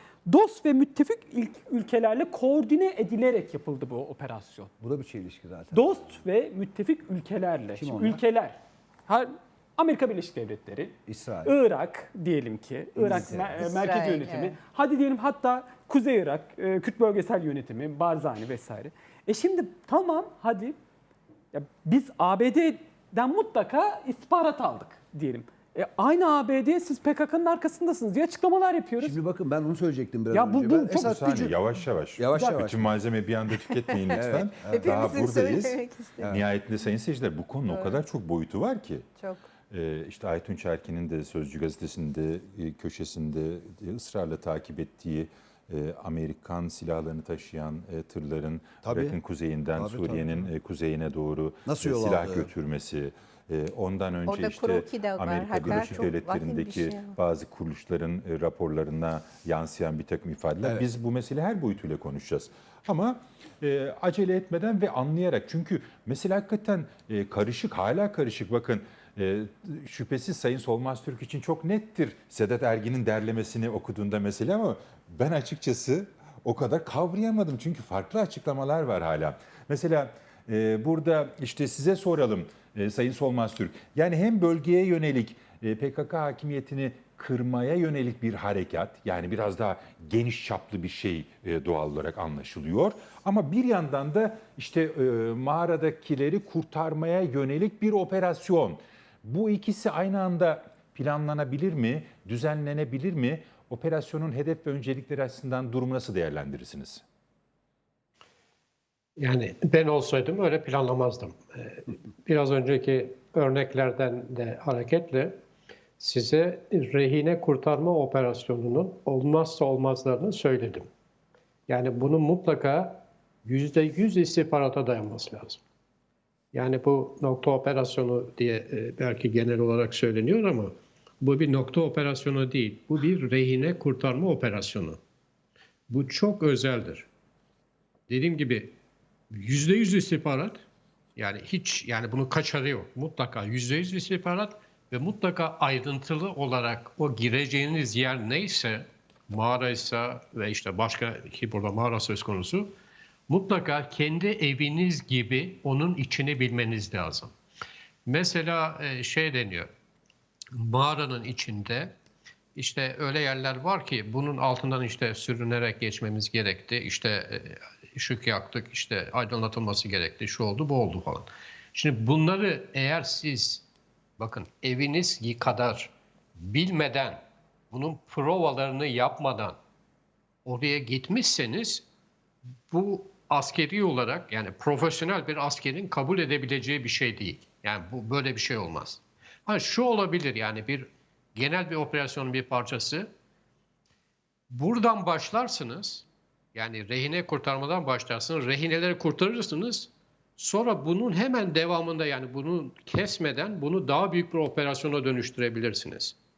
Dost ve müttefik ilk ülkelerle koordine edilerek yapıldı bu operasyon. Bu da bir çelişki zaten. Dost ve müttefik ülkelerle. Kim Şimdi onlar? ülkeler. Her, Amerika Birleşik Devletleri, İsrail. Irak diyelim ki, Irak İsrail. mer- İsrail, merkez yönetimi. evet. Hadi diyelim hatta Kuzey Irak, e, Kürt bölgesel yönetimi, Barzani vesaire. E şimdi tamam hadi ya biz ABD'den mutlaka istihbarat aldık diyelim. E aynı ABD siz PKK'nın arkasındasınız diye açıklamalar yapıyoruz. Şimdi bakın ben onu söyleyecektim biraz Ya bu- önce. bu Ben çok Bir saniye gücü- yavaş yavaş. Yavaş yavaş. Bütün malzemeyi bir anda tüketmeyin lütfen. Daha Hepimizin buradayız. Nihayetinde sayın seyirciler bu konunun o kadar çok boyutu var ki. Çok. Ee, işte Aytun Çerkin'in de Sözcü gazetesinde e, köşesinde e, ısrarla takip ettiği e, Amerikan silahlarını taşıyan e, tırların. Irak'ın kuzeyinden Suriye'nin e, kuzeyine doğru Nasıl e, yol silah aldı? götürmesi. E, Ondan önce Orada işte var. Amerika Birleşik çok vahim bir Devletleri'ndeki şey. bazı kuruluşların e, raporlarına yansıyan bir takım ifadeler. Evet. Biz bu mesele her boyutuyla konuşacağız. Ama e, acele etmeden ve anlayarak. Çünkü mesele hakikaten e, karışık, hala karışık. Bakın e, şüphesiz Sayın Solmaz Türk için çok nettir Sedat Ergin'in derlemesini okuduğunda mesele ama ben açıkçası o kadar kavrayamadım. Çünkü farklı açıklamalar var hala. Mesela burada işte size soralım e, Sayın Solmaz Türk. Yani hem bölgeye yönelik e, PKK hakimiyetini kırmaya yönelik bir harekat yani biraz daha geniş çaplı bir şey e, doğal olarak anlaşılıyor. Ama bir yandan da işte mağaradakileri kurtarmaya yönelik bir operasyon. Bu ikisi aynı anda planlanabilir mi, düzenlenebilir mi? Operasyonun hedef ve öncelikleri açısından durumu nasıl değerlendirirsiniz? Yani ben olsaydım öyle planlamazdım. Ee, Biraz önceki örneklerden de hareketle size rehine kurtarma operasyonunun olmazsa olmazlarını söyledim. Yani bunun mutlaka yüzde yüz istihbarata dayanması lazım. Yani bu nokta operasyonu diye e, belki genel olarak söyleniyor ama bu bir nokta operasyonu değil. Bu bir rehine kurtarma operasyonu. Bu çok özeldir. Dediğim gibi yüzde yüz istihbarat yani hiç yani bunun kaçarı yok. Mutlaka yüzde yüz istihbarat ve mutlaka ayrıntılı olarak o gireceğiniz yer neyse mağaraysa ve işte başka ki burada mağara söz konusu mutlaka kendi eviniz gibi onun içini bilmeniz lazım. Mesela e, şey deniyor mağaranın içinde işte öyle yerler var ki bunun altından işte sürünerek geçmemiz gerekti. İşte e, ışık yaktık, işte aydınlatılması gerekti, şu oldu, bu oldu falan. Şimdi bunları eğer siz bakın eviniz kadar bilmeden, bunun provalarını yapmadan oraya gitmişseniz bu askeri olarak yani profesyonel bir askerin kabul edebileceği bir şey değil. Yani bu böyle bir şey olmaz. Ha şu olabilir yani bir genel bir operasyonun bir parçası. Buradan başlarsınız. Yani rehine kurtarmadan başlarsınız. Rehineleri kurtarırsınız. Sonra bunun hemen devamında yani bunu kesmeden bunu daha büyük bir operasyona dönüştürebilirsiniz.